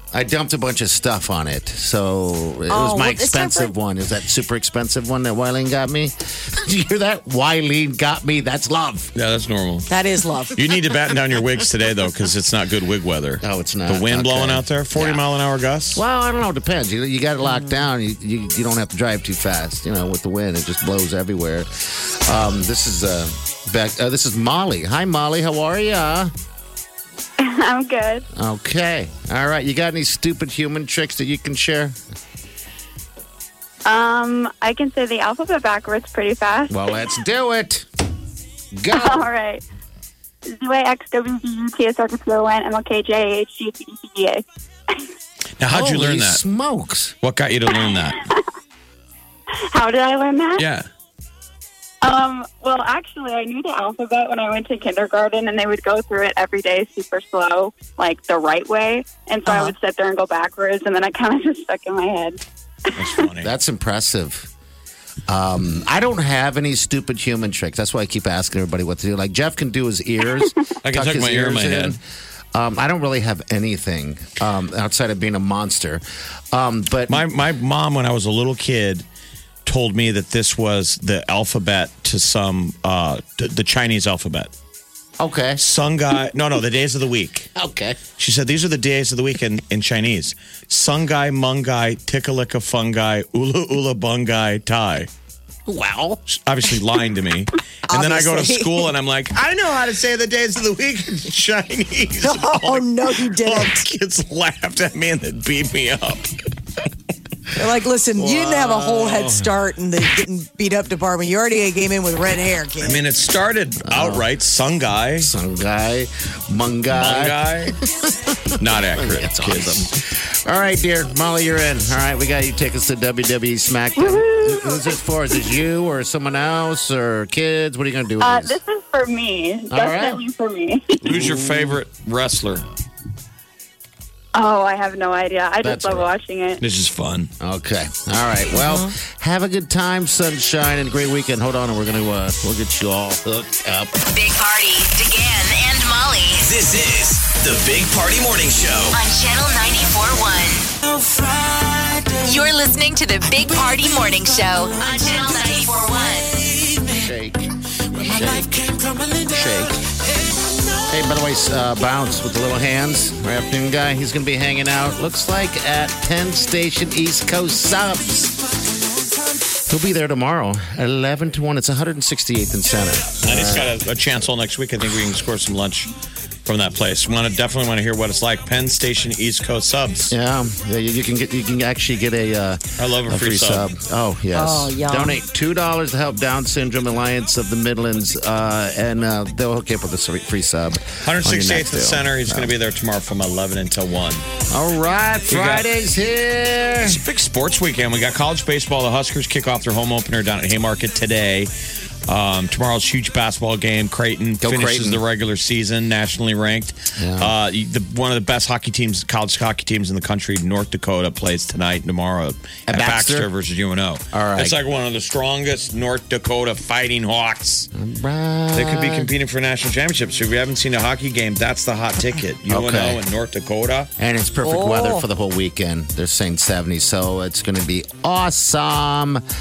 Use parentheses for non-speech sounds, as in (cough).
I dumped a bunch of stuff on it, so it was Oh, my well, it's time expensive for- one. Is that super expensive one that Wileen got me? (laughs) Did you hear that? Wileen got me. That's love. Yeah, that's normal. That is love. (laughs) You need to batten down your wigs today, though, because it's not good wig weather. No, it's not. The wind Okay. blowing out there, 40 Yeah. mile an hour gusts. Well, I don't know. It depends. You, you got it locked down. You, you you don't have to drive too fast. You know, with the wind, it just blows everywhere. Um, this is uh, back. Uh, this is Molly. Hi, Molly. How are ya? (laughs) I'm good. Okay. All right. You got any stupid human tricks that you can share? Um, I can say the alphabet backwards pretty fast. Well, let's do it. Go. (laughs) All (laughs) right. E Z Y X W D U T S R T O N M L K J A H G T D C D A. Now, how'd you Holy learn that? Smokes. What got you to (laughs) learn that? How did I learn that? Yeah. Um, well, actually, I knew the alphabet when I went to kindergarten, and they would go through it every day super slow, like the right way. And so I would sit there and go backwards, and then I kind of (laughs) just stuck in my head. That's impressive. Um, I don't have any stupid human tricks. That's why I keep asking everybody what to do. Like Jeff can do his ears. (laughs) I can tuck his my ear in my head. Um, I don't really have anything um, outside of being a monster. Um, but My my mom, when I was a little kid, told me that this was the alphabet to some uh, th- the Chinese alphabet. okay, Sun guy, no, no, the days of the week. okay, She said these are the days of the week in, in Chinese: sungai, mungai, tikalika, fungi, ula ula bungai, tai. wow. She's Obviously lying (laughs) to me, and then I go to Obviously. school and I'm like, I know how to say the days of the week in Chinese. (laughs) (laughs) Oh no, you All the didn't. kids laughed at me and they beat me up. They're like, listen, you didn't have a whole head start in the getting beat up department. You already came in with red hair, kid. I mean, it started outright sungai, Some guy, mung guy. Fungi. (laughs) Not accurate. That's kids. awesome. All right, dear Molly, you're in. All right, we got you tickets to WWE SmackDown. Who- Who's this for? Is it you or someone else or kids? What are you going to do with Uh, these? this is for me, All right. definitely for me. (laughs) Who's your favorite wrestler? oh, I have no idea. I just That's love right. watching it. This is fun. Okay. All right. Well, have a good time, sunshine, and a great weekend. Hold on, and we're gonna uh, we'll get you all hooked up. Big Party, DeGan and Molly This is the Big Party Morning Show. on Channel 94.1. You're listening to the Big Party Morning Show on Channel 94.1. Shake, shake, shake. Hey, by the way, uh, bounce with the little hands. Our afternoon guy. He's gonna be hanging out. Looks like at Penn Station East Coast Subs. He'll be there tomorrow at 11 to 1. It's 168th and Center. And he's got a, a chance all next week. I think we can score some lunch from that place. Want to definitely want to hear what it's like. Penn Station East Coast subs. Yeah, yeah, you, you can get you can actually get a uh, I love a a free, sub. Oh yes. Oh, yum. Donate two dollars to help Down Syndrome Alliance of the Midlands, uh, and uh, they'll hook you up with a free- free sub. on your 168th next and deal. Center. He's going to be there tomorrow from 11 until 1. All right, We got- Friday's here. It's a big sports weekend. We got college baseball. The Huskers kick off their home opener down at Haymarket today. Um, tomorrow's huge basketball game. Creighton Go finishes Creighton. the regular season nationally ranked. Uh, the, one of the best hockey teams, college hockey teams in the country, North Dakota, plays tonight and tomorrow At at, Baxter? Baxter? versus UNO. All right. it's like one of the strongest North Dakota Fighting Hawks. Right. They could be competing for national championships. If you haven't seen a hockey game, that's the hot ticket. UNO Okay. and North Dakota. And it's perfect Oh. weather for the whole weekend. They're saying 70, so it's going to be awesome.